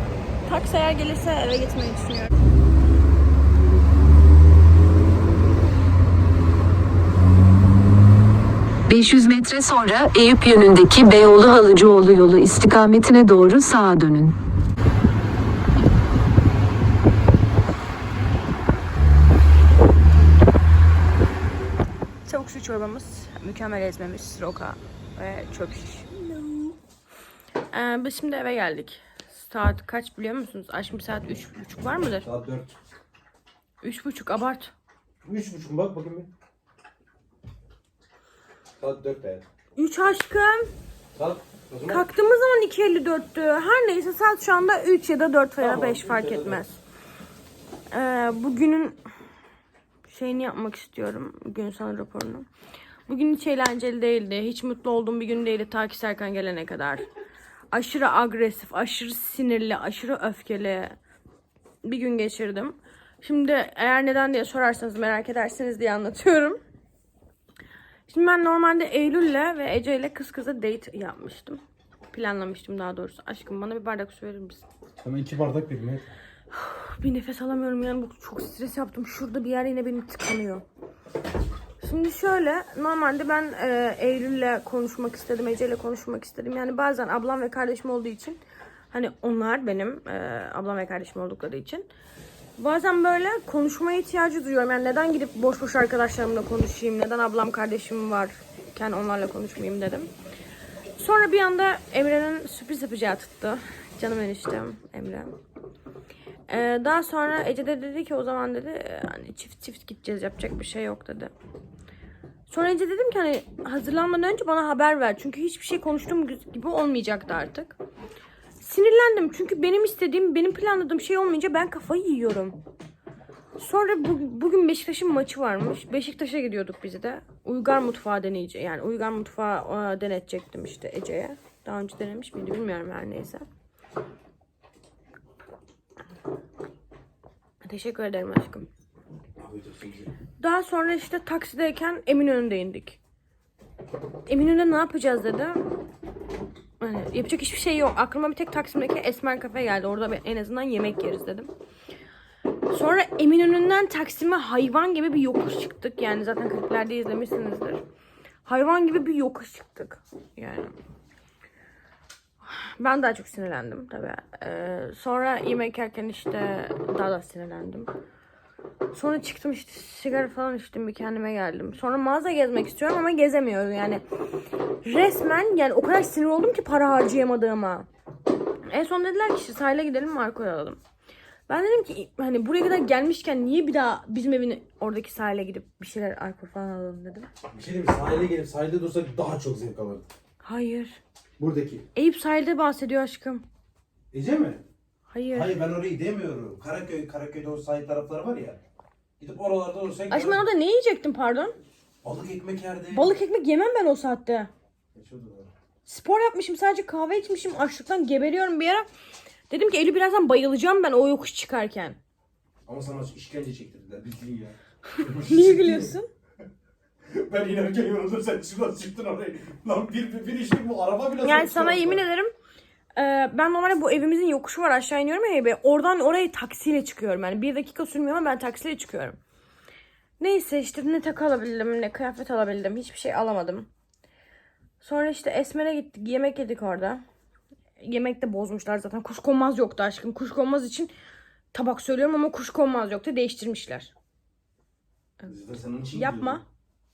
taksi eğer gelirse eve gitmeyi düşünüyorum. Hı. 500 metre sonra Eyüp yönündeki Beyoğlu Halıcıoğlu yolu istikametine doğru sağa dönün. Tavuk su çorbamız, mükemmel ezmemiz, roka ve çöp şiş. Ee, biz şimdi eve geldik. Saat kaç biliyor musunuz? Aşkım saat üç buçuk var mıdır? Saat 4. Üç buçuk abart. 3.30 bak bakayım bir. Saat 4 hayatım. Üç aşkım. O zaman Kalktığımız zaman 2.54'tü. Her neyse saat şu anda 3 ya da 4 veya 5 fark etmez. Ee, bugünün şeyini yapmak istiyorum. Gün sonu raporunu. Bugün hiç eğlenceli değildi. Hiç mutlu olduğum bir gün değildi ta ki Serkan gelene kadar. Aşırı agresif, aşırı sinirli, aşırı öfkeli bir gün geçirdim. Şimdi eğer neden diye sorarsanız merak ederseniz diye anlatıyorum. Şimdi ben normalde Eylül'le ve Ece ile kız kıza date yapmıştım. Planlamıştım daha doğrusu. Aşkım bana bir bardak su verir misin? Sana iki bardak dedim evet. Bir nefes alamıyorum yani bu çok stres yaptım. Şurada bir yer yine benim tıkanıyor. Şimdi şöyle normalde ben e, Eylül'le konuşmak istedim, Ece ile konuşmak istedim. Yani bazen ablam ve kardeşim olduğu için hani onlar benim e, ablam ve kardeşim oldukları için bazen böyle konuşmaya ihtiyacı duyuyorum. Yani neden gidip boş boş arkadaşlarımla konuşayım, neden ablam kardeşim varken onlarla konuşmayayım dedim. Sonra bir anda Emre'nin sürpriz yapacağı tuttu. Canım eniştem Emre. Ee, daha sonra Ece de dedi ki o zaman dedi "e, hani çift çift gideceğiz yapacak bir şey yok dedi. Sonra Ece dedim ki hani hazırlanmadan önce bana haber ver. Çünkü hiçbir şey konuştuğum gibi olmayacaktı artık. Sinirlendim çünkü benim istediğim, benim planladığım şey olmayınca ben kafayı yiyorum. Sonra bu- bugün Beşiktaş'ın maçı varmış. Beşiktaş'a gidiyorduk biz de. Uygar mutfağı deneyeceğim. Yani Uygar mutfağı e, denetecektim işte Ece'ye. Daha önce denemiş miydi bilmiyorum her neyse. Teşekkür ederim aşkım. Daha sonra işte taksideyken Eminönü'nde indik. Eminönü'nde ne yapacağız dedi. Hani yapacak hiçbir şey yok. Aklıma bir tek Taksim'deki Esmer Kafe geldi. Orada en azından yemek yeriz dedim. Sonra Eminönü'nden Taksim'e hayvan gibi bir yokuş çıktık. Yani zaten kliplerde izlemişsinizdir. Hayvan gibi bir yokuş çıktık. Yani. Ben daha çok sinirlendim tabii. Ee, sonra yemek yerken işte daha da sinirlendim. Sonra çıktım işte sigara falan içtim bir kendime geldim. Sonra mağaza gezmek istiyorum ama gezemiyorum yani. Resmen yani o kadar sinir oldum ki para harcayamadığıma. En son dediler ki işte sahile gidelim alkol alalım. Ben dedim ki hani buraya kadar gelmişken niye bir daha bizim evin oradaki sahile gidip bir şeyler alkol falan alalım dedim. Bir şey diyeyim mi? Sahile gelip sahilde dursak daha çok zevk alırdım. Hayır. Buradaki. Eyüp sahilde bahsediyor aşkım. Ece mi? Hayır. Hayır ben orayı demiyorum. Karaköy, Karaköy'de o sahil tarafları var ya. Gidip oralarda dursak Aşkım ben orada ne yiyecektim pardon? balık ekmek yerde. Balık ekmek yemem ben o saatte. Geçiyordu da. Spor yapmışım sadece kahve içmişim açlıktan geberiyorum bir ara. Dedim ki Eylül birazdan bayılacağım ben o yokuş çıkarken. Ama sana işkence çektirdiler bildiğin ya. Niye gülüyorsun? ben inerken yoruldum sen şuradan çıktın oraya. Lan bir, bir, bir işin bu araba bile Yani sana yemin ederim e, ben normalde bu evimizin yokuşu var aşağı iniyorum ya be. Oradan oraya taksiyle çıkıyorum yani bir dakika sürmüyor ama ben taksiyle çıkıyorum. Neyse işte ne takı alabildim ne kıyafet alabildim. Hiçbir şey alamadım. Sonra işte Esmer'e gittik. Yemek yedik orada. Yemek de bozmuşlar zaten. Kuşkonmaz yoktu aşkım. Kuşkonmaz için tabak söylüyorum ama kuşkonmaz yoktu. Değiştirmişler. Yapma.